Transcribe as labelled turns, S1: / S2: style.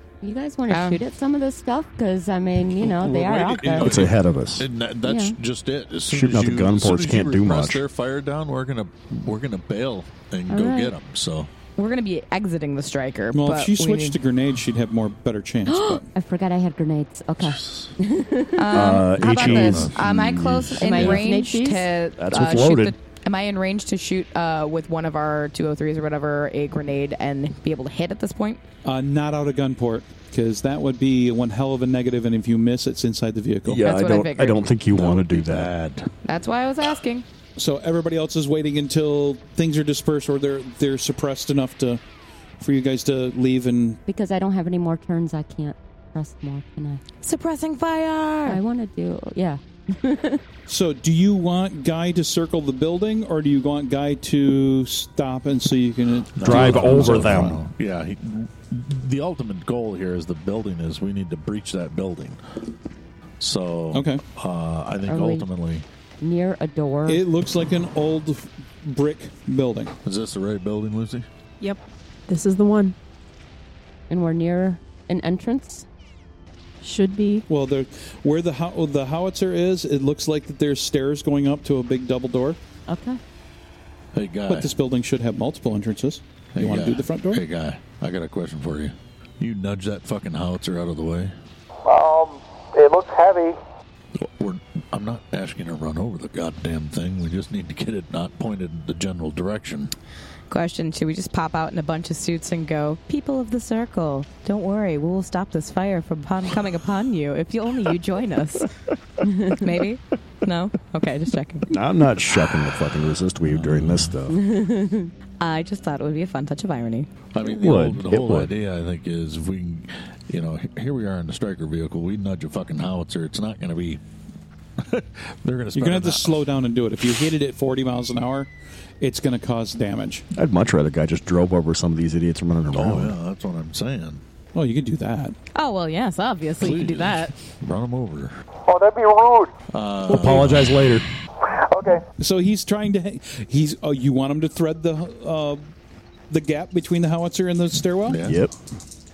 S1: You guys want to
S2: Um,
S1: shoot at some of this stuff? Because I mean, you know, they
S3: Well,
S1: are
S3: wait,
S1: out
S3: you know,
S1: there.
S4: It's ahead of us.
S3: And that, that's
S1: Yeah.
S3: just it. As soon
S4: Shooting
S3: as
S4: out the
S3: you-
S4: gun
S3: as soon
S4: ports
S3: as you
S4: can't do
S3: repress
S4: much.
S3: Their fire down. We're gonna we're gonna bail and go
S1: Alright.
S3: get them. So
S2: We're gonna be exiting the striker.
S5: Well,
S2: but
S5: if she
S2: we
S5: switched to
S2: need-
S5: grenades, she'd have more better chance. but
S1: I forgot I had grenades. Okay.
S4: Uh,
S2: Um, How about
S4: HE.
S2: this? Am
S4: E
S2: I close in
S1: Am I using
S2: range
S1: HEs?
S2: to
S4: That's
S2: uh,
S4: what's
S2: shoot? The,
S4: loaded.
S2: am I in range to shoot uh, with one of our 203s or whatever a grenade and be able to hit at this point?
S5: uh, not out of gun port because that would be one hell of a negative, and if you miss, it's inside the vehicle.
S4: Yeah,
S2: That's
S4: I
S2: what I
S4: don't. I,
S2: figured.
S4: don't think you want to do that.
S2: That's why I was asking.
S5: So everybody else is waiting until things are dispersed or they're they're suppressed enough to for you guys to leave and
S1: Because I don't have any more turns, I can't press more. Can
S2: Suppressing
S1: I? I
S2: fire.
S1: want to do. Yeah.
S5: So, do you want Guy to circle the building, or do you want Guy to stop and so you can
S4: Drive over
S3: Uh,
S4: them.
S3: yeah, he, the ultimate goal here is the building. Is we need to breach that building. So
S5: Okay.
S3: uh, I think
S1: Are we-
S3: ultimately
S1: Near a door.
S5: It looks like an old brick building.
S3: is this the right building, Lucy?
S6: This is the one.
S1: and we're near an entrance.
S6: Should be.
S5: Well, there, where the how, the howitzer is, it looks like that there's stairs going up to a big double door.
S6: Okay.
S3: Hey, guy.
S5: But this building should have multiple entrances. You
S3: Hey,
S5: want to
S3: guy.
S5: do the front door?
S3: Hey, guy, I got a question for you. You nudge that fucking howitzer out of the way.
S7: Um, it looks heavy.
S3: We're, I'm not asking to run over the goddamn thing. We just need to get it not pointed in the general direction.
S2: Question Should we just pop out in a bunch of suits and go, People of the Circle, don't worry, we will stop this fire from upon- coming upon you if you only you join us? Maybe? No? Okay, just checking.
S4: I'm not shucking the fucking resist weave during this stuff.
S2: I just thought it would be a fun touch of irony.
S3: I mean,
S4: It
S3: the,
S4: would.
S3: Whole,
S4: It
S3: the whole
S4: would.
S3: idea, I think, is if we, can, you know, h- here we are in the striker vehicle. We nudge a fucking howitzer. It's not going to be. They're going to.
S5: You're gonna have to slow down and do it. If you hit it at 40 miles an hour, it's gonna cause damage.
S4: I'd much rather guy just drove over some of these idiots running around.
S3: Oh yeah, that's what I'm saying.
S5: Oh, you could do that.
S2: Oh, well, yes, obviously you can do that.
S3: Run him over.
S7: Oh, that'd be rude.
S8: Oh,
S3: Uh,
S4: Apologize later.
S5: So he's trying to. He's. Oh, you want him to thread the uh, the gap between the howitzer and the stairwell?
S3: Yeah.
S4: Yep.